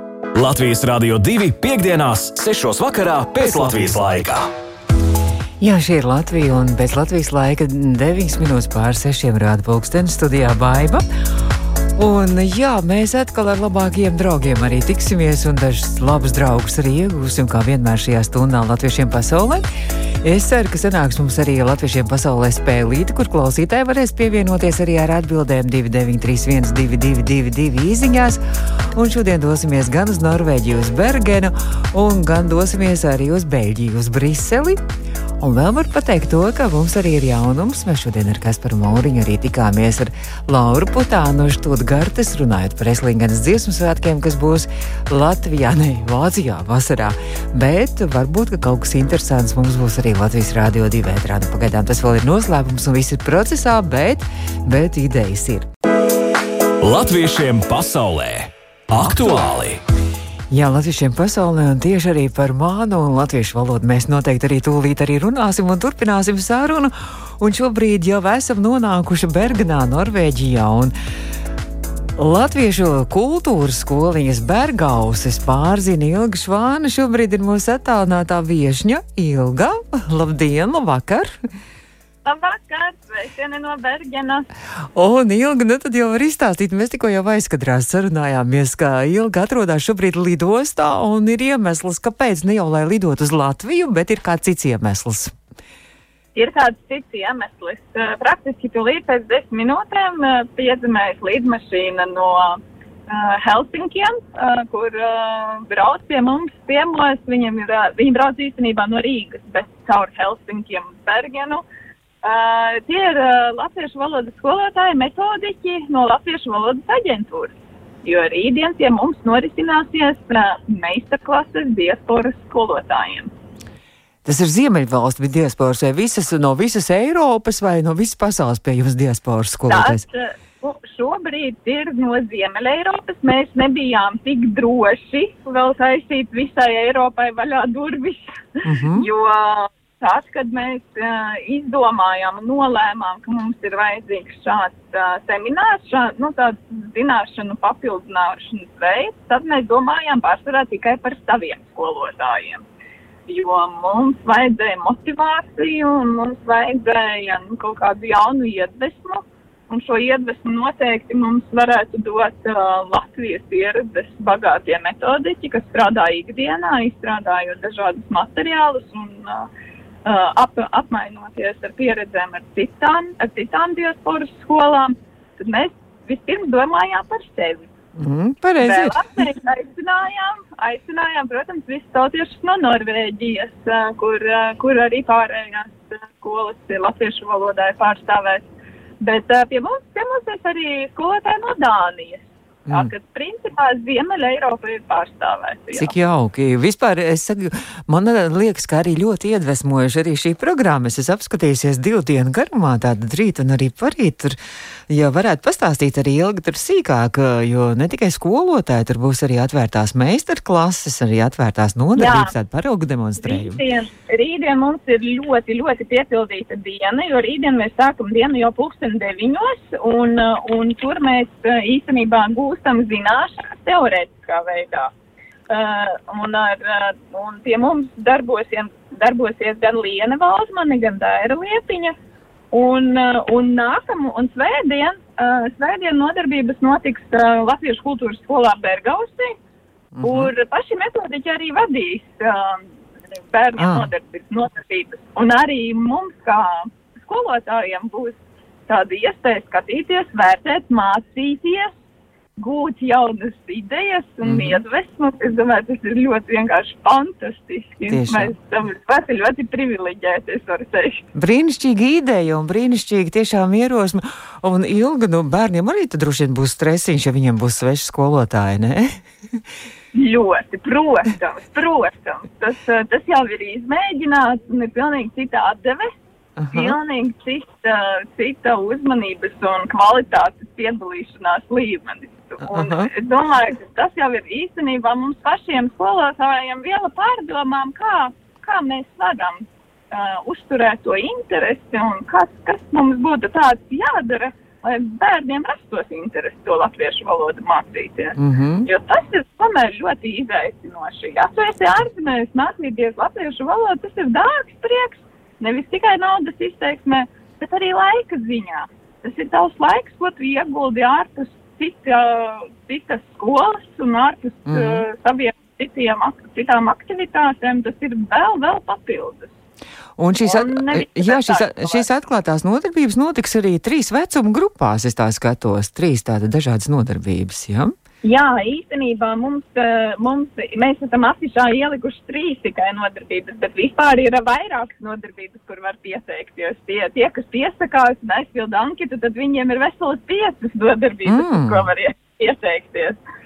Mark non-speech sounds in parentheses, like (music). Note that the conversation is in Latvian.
Latvijas Rādio 2.5.6. pēc Latvijas laika. Jā, šī ir Latvija, un pēc Latvijas laika 9 minūtes pār 6 rāda pulkstenis studijā Baiva. Un, jā, mēs atkal ar labākiem draugiem arī tiksimies, un dažus labus draugus arī iegūsim, kā vienmēr šajā stundā Latviešiem pasaulē. Es ceru, ka sanāks mums arī Latviešiem pasaulē spēlīti, kur klausītāji varēs pievienoties arī ar atbildēm 2931, 222, izziņās. Un šodien dosimies gan uz Norvēģiju, uz Bergenu, un gan dosimies arī uz Beļģiju, uz Briseli. Un vēl var pateikt to, ka mums arī ir jaunums. Mēs šodien ar Kasparu Mauriņu arī tikāmies ar Lauru Putānu no Štutgartes, runājot par Eslingenes dziesmu svētkiem, kas būs Latvijā, ne Vācijā vasarā. Bet varbūt, ka kaut kas interesants mums būs arī Latvijas Rādio 2 vētrā. Nu, pagaidām tas vēl ir noslēpums un viss ir procesā, bet, bet idejas ir. Latviešiem pasaulē aktuāli! Jā, latviešiem pasaulē un tieši arī par mānu un latviešu valodu mēs noteikti arī tūlīt arī runāsim un turpināsim sarunu. Un šobrīd jau esam nonākuši Bergenā, Norvēģijā. Un Latviešu kultūras skoliņas Bergauses pārzina Ilga Švāna. Šobrīd ir mūsu attālinātā viešņa Ilga. Labdien, labvakar! Labvakar, sveicieni no Bergenas. Un Ilga, nu tad jau var izstāstīt, mēs tikko jau aizkadrā sarunājāmies, ka Ilga atrodas šobrīd lidostā un ir iemesls, kāpēc ne jau lai lidot uz Latviju, bet ir kāds cits iemesls. Ir kāds cits iemesls. Praktiski tūlīt pēc desmit minūtēm piedzimējas līdmašīna no Helsinkiem, kur brauc pie mums ciemos. Viņam ir, viņi brauc īstenībā no Rīgas, bet caur Helsinkiem uz Bergenu. Uh, Uh, tie ir uh, latviešu valodas skolotāji, metodiķi no Latviešu valodas aģentūras. Jo rītdien pie mums norisināsies uh, meistarklases diasporas skolotājiem. Tas ir Ziemeļvalstu diasporas, vai visas no visas Eiropas vai no visas pasaules pie jums diasporas skolotājs? Tas, uh, šobrīd ir no Ziemeļa Eiropas. Mēs nebijām tik droši vēl taisīt visai Eiropai vaļā durvis, uh Mhm. -huh. jo tad, kad mēs uh, izdomājām un nolēmām, ka mums ir vajadzīgs šāds uh, seminārs, šāds, nu, tāds zināšanu papildināšanas veids, tad mēs domājām pārsvarā tikai par saviem skolotājiem. Jo mums vajadzēja motivāciju un mums vajadzēja nu, kaut kādu jaunu iedvesmu. Un šo iedvesmu noteikti mums varētu dot uh, Latvijas pieredzes bagātie metodiķi, kas strādā ikdienā, izstrādājot dažādus materiālus un uh, ap, apmainoties ar pieredzēm ar citām, ar citām diasporas skolām, tad mēs vispirms domājām par sevi. Mm, pareizi. Mēs aicinājām, aicinājām, protams, visus tautiešus no Norvēģijas, uh, kur, uh, kur arī pārējās uh, skolas ir latviešu valodai pārstāvēts. Bet uh, pie mums piemērs arī skolotāji no Dānijas. Tā, Mm. ka principā Ziemeļa Eiropa ir pārstāvēta. jā. Cik jauki. Vispār es saku, man liekas, ka arī ļoti iedvesmojuši arī šī programma. Es esmu apskatījusies divu dienu garumā, tāda rīt un arī parīt. Tur, ja varētu pastāstīt arī ilgi tur sīkāk, jo ne tikai skolotāji, tur būs arī atvērtās meistarklases, arī atvērtās nodarbības, tāda paraugu demonstrējuma. Rītdien, rītdien mums ir ļoti, ļoti piepildīta diena, jo rītdien mēs sākam dienu jau pulksten deviņos, un, un tur mēs īstenībā gūstam zināšanas teorētiskā veidā. Uh, un, ar, uh, un pie mums darbosiem, darbosies gan Liena Valsmane, gan Daira Liepiņa. Un, uh, un nākamu, un svētdien, uh, svētdien nodarbības notiks uh, Latviešu kultūras skolā Bergausī, Mhm. kur paši metodiķi arī vadīs um, bērnu Ah. nodarbības, nodarbības. Un arī mums, kā skolotājiem, būs tāda iespēja skatīties, vērtēt, mācīties, gūt jaunas idejas un mm. iedvesmu. Es domāju, tas ir ļoti vienkārši fantastiski. Tiešām. Mēs esam ļoti, ļoti privileģēti, es varu teikt. Brīnišķīga ideja un brīnišķīga tiešām ierosme. Un ilgi nu, bērniem arī tad droši vien būs stresiņš, ja viņiem būs sveši skolotāji. Ne? (laughs) Ļoti, protams, protams. Tas, eh, tas jau ir izmēģināts un ir pilnīgi cita atdeve. Aha. Pilnīgi cita, cita uzmanības un kvalitātes piedalīšanās līmenis. Un Aha. es domāju, ka tas jau ir īstenībā mums pašiem skolotājiem viela pārdomām, kā, kā mēs varam uh, uzturēt to interesi un kas, kas mums būtu tāds jādara, lai bērniem rastos interesi to latviešu valodu mācīties. Mm -hmm. Jo tas ir tomēr ļoti izaicinoši. Ja tu esi ārzemēs mācīties latviešu valodu, tas ir dārgs prieks, nevis tikai naudas izteiksmē, bet arī laika ziņā. Tas ir tavs laiks, ko tu ieguldi ārpus cita, citas skolas un ārpus mm. uh, saviem citiem, citām aktivitātēm. Tas ir vēl, vēl papildus. Un šīs, at, Un jā, šīs, šīs atklātās nodarbības notiks arī trīs vecuma grupās, es tā skatos, trīs tāda dažādas nodarbības, jā? Jā, īstenībā mums, eh, mums, mēs esam afišā ielikuši trīs tikai nodarbības, bet vispār ir vairākas nodarbības, kur var pieteikties. Tie, tie kas piesakās un aizpilda anketu, tad viņiem ir veselas piecas nodarbības, Mm. ko var ie- pieteikties.